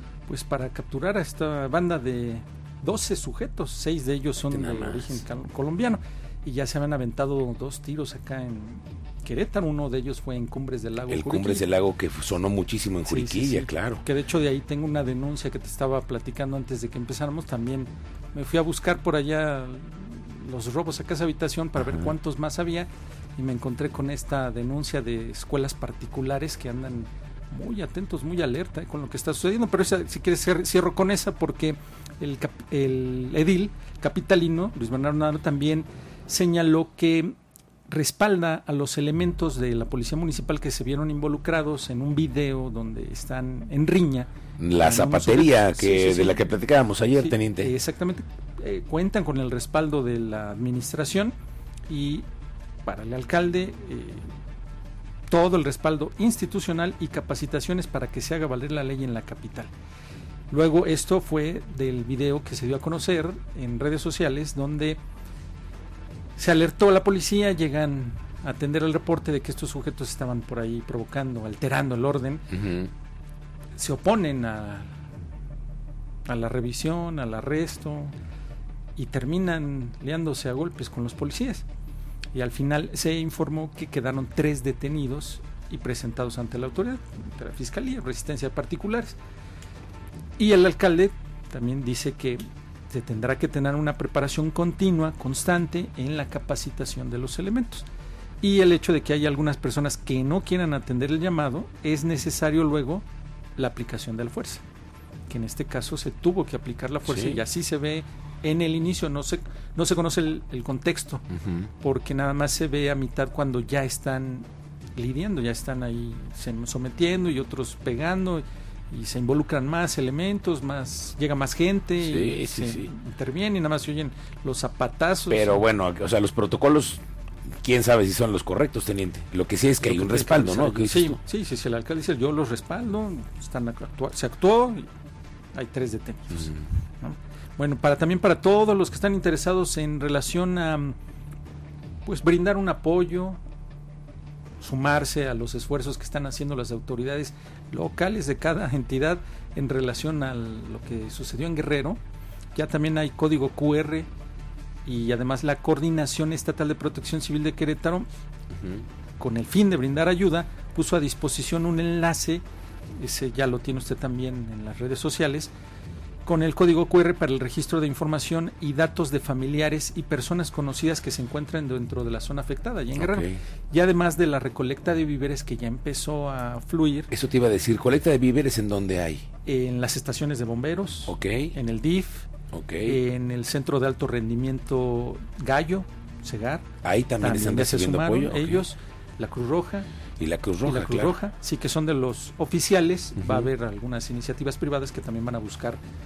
pues para capturar a esta banda de 12 sujetos, seis de ellos son Fíjate de nada más. origen cal- colombiano, y ya se habían aventado dos tiros acá en Querétaro, uno de ellos fue en Cumbres del Lago. El Juriquilla. Cumbres del Lago que sonó muchísimo en Sí, sí, Juriquilla, sí. claro. Que de hecho de ahí tengo una denuncia que te estaba platicando antes de que empezáramos. También me fui a buscar por allá los robos a casa habitación para ver cuántos más había y me encontré con esta denuncia de escuelas particulares que andan muy atentos, muy alerta eh, con lo que está sucediendo. Pero esa, si quieres cier- cierro con esa porque el, cap- el edil capitalino, Luis Bernardo Nava, también señaló que respalda a los elementos de la policía municipal que se vieron involucrados en un video donde están en riña. La con unos zapatería sujetos. que, Sí, sí, sí. de la que platicábamos ayer, Sí, teniente. eh, Exactamente. Eh, cuentan con el respaldo de la administración y para el alcalde eh, todo el respaldo institucional y capacitaciones para que se haga valer la ley en la capital. Luego esto fue del video que se dio a conocer en redes sociales donde se alertó a la policía, llegan a atender el reporte de que estos sujetos estaban por ahí provocando, alterando el orden, Ujú. se oponen a, a la revisión, al arresto y terminan liándose a golpes con los policías. Y al final se informó que quedaron tres detenidos y presentados ante la autoridad, ante la fiscalía, resistencia de particulares. Y el alcalde también dice que se tendrá que tener una preparación continua, constante, en la capacitación de los elementos. Y el hecho de que haya algunas personas que no quieran atender el llamado, es necesario luego la aplicación de la fuerza. Que en este caso se tuvo que aplicar la fuerza Sí. y así se ve en el inicio, no se, no se conoce el, el contexto, Ujú. porque nada más se ve a mitad cuando ya están lidiando, ya están ahí se- sometiendo y otros pegando y se involucran más elementos, más llega más gente y Sí, sí, se sí. interviene y nada más se oyen los zapatazos. Pero bueno, o sea, los protocolos, quién sabe si son los correctos, teniente. Lo que sí es que hay un respaldo, ¿no? ¿Qué dices Sí, tú? sí, sí, sí, el alcalde dice yo los respaldo, están actua- se actuó, y hay tres detenidos. ¿no? Bueno, para también para todos los que están interesados en relación a mm, pues brindar un apoyo, sumarse a los esfuerzos que están haciendo las autoridades locales de cada entidad en relación a lo que sucedió en Guerrero. Ya también hay código QR y además la Coordinación Estatal de Protección Civil de Querétaro Ujú. con el fin de brindar ayuda, puso a disposición un enlace, ese ya lo tiene usted también en las redes sociales, con el código QR para el registro de información y datos de familiares y personas conocidas que se encuentran dentro de la zona afectada, allá en Guerrero. Ok. Y además de la recolecta de víveres que ya empezó a fluir Eso te iba a decir, colecta de víveres en donde hay. en las estaciones de bomberos, Ok, en eh, el DIF, ok. en el Centro de Alto Rendimiento Gallo, Segar, Ahí también, están también ya se recibiendo sumaron apoyo. ok. ellos, la Cruz Roja, Y la Cruz y Roja, la Cruz claro. Roja, sí que son de los oficiales, Ujú. va a haber algunas iniciativas privadas que también van a buscar